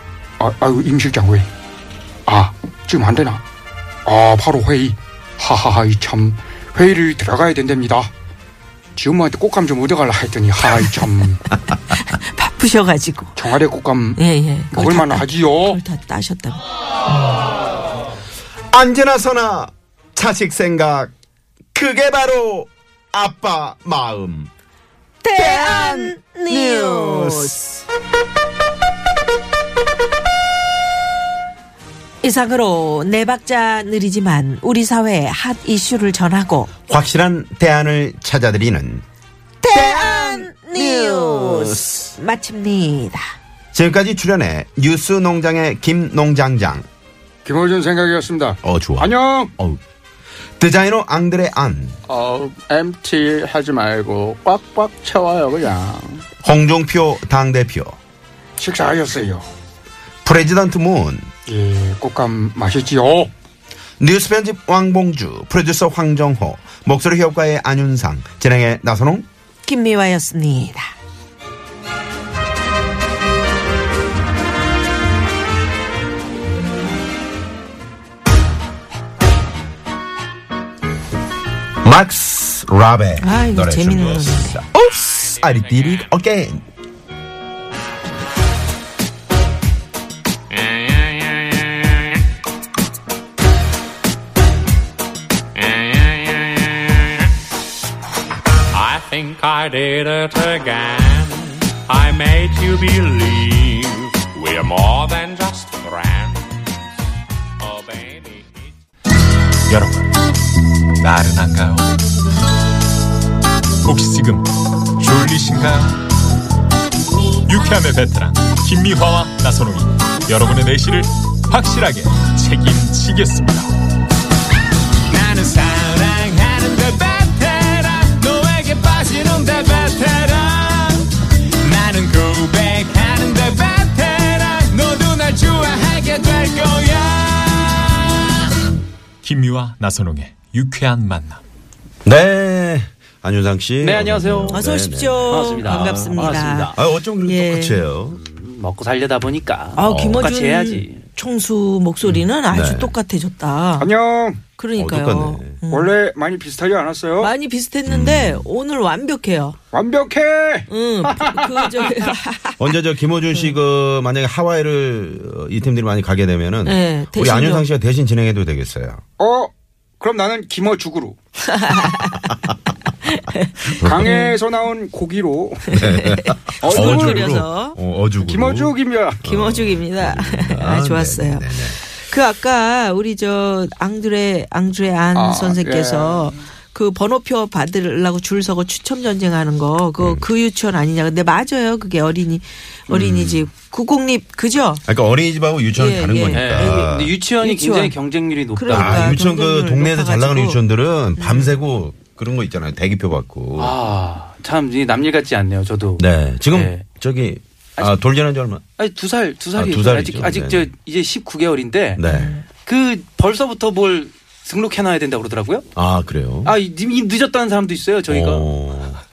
아, 아유 임 실장 왜? 아 지금 안 되나? 아 바로 회의. 하하하 이 참 회의를 들어가야 된답니다. 지엄마한테 꽃감 좀 얻어갈라 했더니 하이 참 바쁘셔가지고. 청와대 꽃감 예, 예. 그렇죠. 그걸 먹을만 다 따- 하지요. 그걸 다 따셨다고. 안지나서나 자식 생각 그게 바로 아빠 마음. 대한 뉴스. 이상으로 네 박자 느리지만 우리 사회의 핫 이슈를 전하고 확실한 대안을 찾아드리는 대한 뉴스 마칩니다. 지금까지 출연해 뉴스 농장의 김농장장. 김호준 생각이었습니다. 어 좋아. 안녕. 어우. 디자이너 앙드레 안. 어 MT 하지 말고 꽉꽉 채워요 그냥. 홍종표 당대표. 식사하셨어요. 프레지던트 문. 예, 꽃감 맛있지요. 뉴스 편집 왕봉주. 프로듀서 황정호. 목소리 효과의 안윤상. 진행의 나선홍. 김미화였습니다. 막스 라베. 아, 이거 노래 재밌는 준비했습니다. 오스! I did it again. I think I did it again. I made you believe we're more than just friends. Oh, baby. it's- 여러분, 나른한가요? 혹시 지금 졸리신가요? 유쾌함의 베테랑 김미화와 나선홍이 여러분의 내실을 확실하게 책임지겠습니다. 나는 사랑하는데 그 베테랑 너에게 빠지는데 그 베테랑 나는 고백하는데 베테랑 너도 날 좋아하게 될 거야. 김유와 나선홍의 유쾌한 만남. 네. 안윤상 씨. 네, 안녕하세요. 네, 어서 오십시오. 네. 반갑습니다. 반갑습니다. 반갑습니다. 아, 어쩜 그렇게 예. 똑같이에요. 먹고 살려다 보니까 어, 아, 똑같이 해야지. 김어준 총수 목소리는 아주 똑같아졌다. 안녕. 그러니까요. 어, 똑같네. 음. 음. 원래 많이 비슷하지 않았어요? 많이 비슷했는데 오늘 완벽해요. 완벽해. 응. 음. 그 저기 언제 저 김호준 씨 그 만약에 하와이를 어, 이 팀들이 많이 가게 되면은 네, 우리 대신요. 안윤상 씨가 대신 진행해도 되겠어요. 어, 그럼 나는 김어죽으로. 강에서 나온 고기로. 죽을 어죽으로. 졸여서. 어, 어죽으로. 김어죽입니다. 김어죽입니다. 아, 아, 좋았어요. 네, 네, 네. 그 아까 우리 저 앙드레 앙드레 안 아, 선생께서 그 번호표 받으려고 줄 서고 추첨 전쟁하는 거 그 음. 그 유치원 아니냐. 근데 맞아요. 그게 어린이 음. 어린이집 구공립 그죠? 그러니까 어린이집하고 유치원 예, 가는 예. 거니까. 근데 유치원이 유치원. 굉장히 경쟁률이 높다. 그러니까. 아, 유치원 그 경쟁률 동네에서 잘 높아가지고. 나가는 네. 유치원들은 밤새고 그런 거 있잖아요. 대기표 받고. 아, 참, 이 남일 같지 않네요, 저도. 네. 지금 네. 저기 아, 돌전한 지 얼마? 아니, 두 살, 두 살이. 두 살이죠. 아직, 아직 네. 저, 이제 19개월인데, 네. 그, 벌써부터 뭘 등록해놔야 된다고 그러더라고요. 아, 그래요. 아, 이- 이미 늦었다는 사람도 있어요, 저희가. 어.